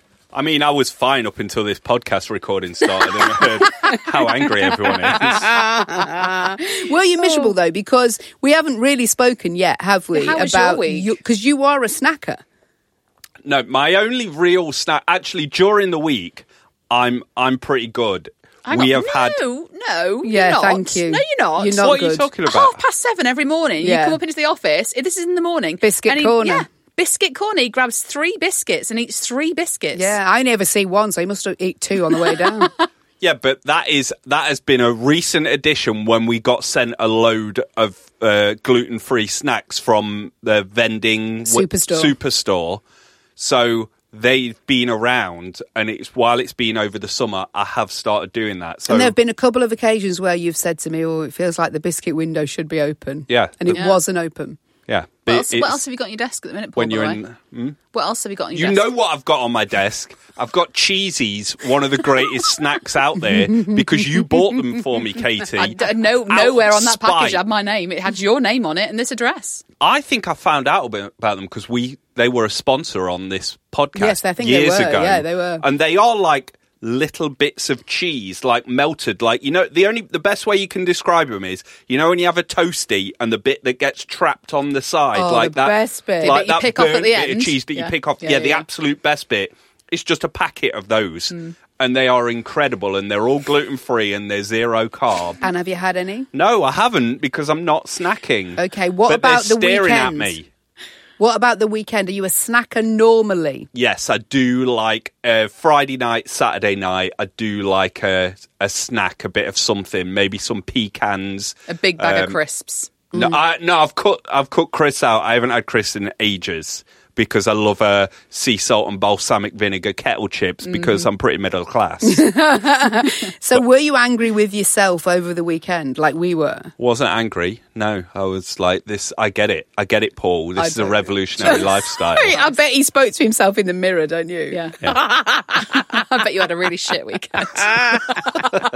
I mean, I was fine up until this podcast recording started and I heard how angry everyone is. Were Oh. you miserable though? Because we haven't really spoken yet, have we? How was your about week? Because you are a snacker. No, my only real snack actually during the week, I'm I'm pretty good. Hang we on. have had no, no, you're Yeah, not. thank you. No, you're not. You're not What are you good. talking about? Half past seven every morning, Yeah. you come up into the office. This is in the morning. Biscuit and he- corner. yeah, biscuit corner. He grabs three biscuits and eats three biscuits. Yeah, I never see one, so you must eat two on the way down. Yeah, but that is that has been a recent addition when we got sent a load of uh, gluten-free snacks from the vending w- Superstore. Superstore. So they've been around, and it's while it's been over the summer, I have started doing that. So and there have been a couple of occasions where you've said to me, "Oh, it feels like the biscuit window should be open." Yeah. and it Yeah. wasn't open. yeah, but What else, what it's- else have you got on your desk at the minute, Paul? when by you're the in, Hmm? way? What else have you got on your you desk? know what I've got on my desk. I've got cheesies, one of the greatest snacks out there, because you bought them for me, Katie. I d- out no, of nowhere on that package spite. had my name. It had your name on it and this address. I think I found out about about them because we they were a sponsor on this podcast. Yes, I think they years were. ago. Yeah, they were. and they are like little bits of cheese, like melted. Like you know, the only the best way you can describe them is you know when you have a toasty and the bit that gets trapped on the side, Oh, like the that, best bit. The like bit you that pick off at burnt the bit end. of cheese that Yeah. you pick off. Yeah, Yeah, the yeah. absolute best bit. It's just a packet of those. Hmm. And they are incredible, and they're all gluten free, and they're zero carb. And have you had any? No, I haven't because I'm not snacking. Okay, what But they're about the staring at weekends? me? What about the weekend? Are you a snacker normally? Yes, I do like uh, Friday night, Saturday night. I do like a a snack, a bit of something, maybe some pecans. A big bag of Um, crisps. No, I, no, I've cut I've cut Chris out. I haven't had Chris in ages because I love uh, sea salt and balsamic vinegar kettle chips because I'm pretty middle class. So were you angry with yourself over the weekend like we were? Wasn't angry. No, I was like this. I get it. I get it, Paul. This is a don't. revolutionary lifestyle. I bet he spoke to himself in the mirror, don't you? Yeah. I bet you had a really shit weekend.